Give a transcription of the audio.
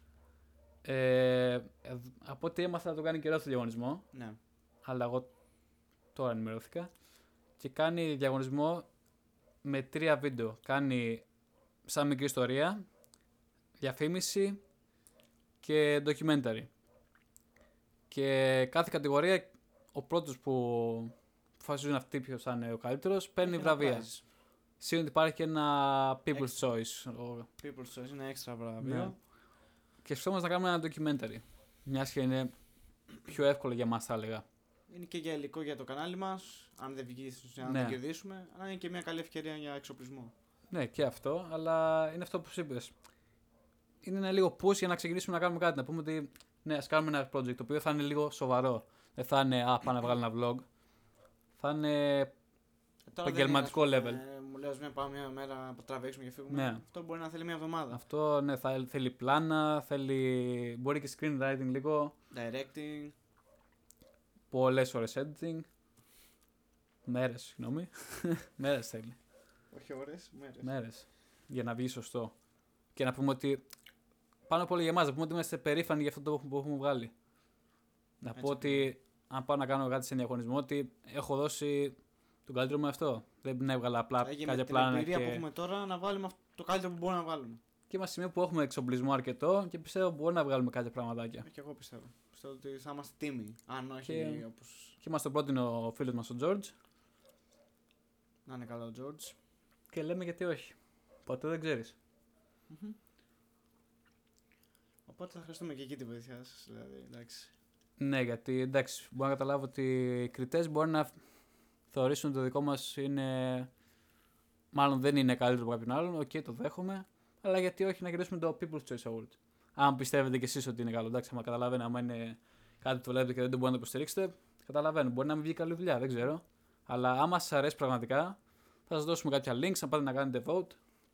Ε, ε, από ό,τι έμαθα το κάνει καιρό το διαγωνισμό, Ναι. αλλά εγώ τώρα ενημερώθηκα και κάνει διαγωνισμό με τρία βίντεο. Κάνει σαν μικρή ιστορία, διαφήμιση και documentary. Και κάθε κατηγορία, ο πρώτος που αποφασίζουν αυτοί ποιος θα είναι ο καλύτερος, παίρνει Έχει ένα βραβεία. prize. Σίγουρα ότι υπάρχει και ένα People's Έξτρα. Choice. ο- People's Choice είναι έξτρα βραβείο. Ναι. Και σκεφτόμαστε να κάνουμε ένα documentary. Μιας και είναι πιο εύκολο για μας θα έλεγα. Είναι και για υλικό για το κανάλι μας. Αν δεν βγεις, στην ουσία, να Ναι. το κερδίσουμε. Αλλά είναι και μια καλή ευκαιρία για εξοπλισμό. Ναι, και αυτό, αλλά είναι αυτό που σου είπες. Είναι ένα λίγο push για να ξεκινήσουμε να κάνουμε κάτι. Να πούμε ότι ναι, ας κάνουμε ένα project το οποίο θα είναι λίγο σοβαρό. Δεν θα είναι, α, πάμε να βγάλω ένα vlog. Θα είναι Τώρα δεν Επαγγελματικό είναι, ας πούμε, level. ε, Μου λέει, μια πάμε μια μέρα να τραβήξουμε και φύγουμε. Ναι. Αυτό μπορεί να θέλει μια εβδομάδα. Αυτό ναι, θα, θέλει πλάνα, θέλει. μπορεί και screenwriting λίγο. Directing. Πολλές ώρες editing. Μέρες, συγγνώμη. Μέρες θέλει. Όχι ώρες, μέρες. Μέρες. Για να βγει σωστό. Και να πούμε ότι. Πάνω απ' όλα για εμάς, να πούμε ότι είμαστε περήφανοι για αυτό το που έχουμε βγάλει. Να Έτσι πω ότι αν πάω να κάνω κάτι σε διαγωνισμό, ότι έχω δώσει τον καλύτερο μου αυτό. Δεν έβγαλα απλά και με κάποια την πλάνα εμπειρία και... που έχουμε τώρα να βάλουμε αυτό- το καλύτερο που μπορούμε να βάλουμε. και είμαστε σε σημείο που έχουμε εξοπλισμό αρκετό και πιστεύω μπορεί να βγάλουμε κάποια πραγματάκια. Ε, Και εγώ πιστεύω. Πιστεύω ότι θα είμαστε τίμοι. Αν όχι Και- όπως Και μας το πρότεινε ο φίλος μας ο George να είναι καλό ο George. και λέμε γιατί όχι. Ποτέ δεν ξέρεις. Μμμ. Οπότε θα χρειαστούμε και εκεί τη βοήθειά σας. Δηλαδή, εντάξει. Ναι, γιατί εντάξει, μπορώ να καταλάβω ότι οι κριτές μπορεί να θεωρήσουν ότι το δικό μας είναι. Μάλλον δεν είναι καλύτερο από κάποιον άλλον. Οκ, το δέχομαι. Αλλά γιατί όχι να κερδίσουμε το People's Choice Award. Αν πιστεύετε κι εσείς ότι είναι καλό, εντάξει, άμα καταλαβαίνω, άμα είναι κάτι που το βλέπετε και δεν το μπορείτε να το υποστηρίξετε, καταλαβαίνω. Μπορεί να μην βγει καλή δουλειά, δεν ξέρω. Αλλά άμα σας αρέσει πραγματικά, θα σας δώσουμε κάποια links να πάτε να κάνετε vote.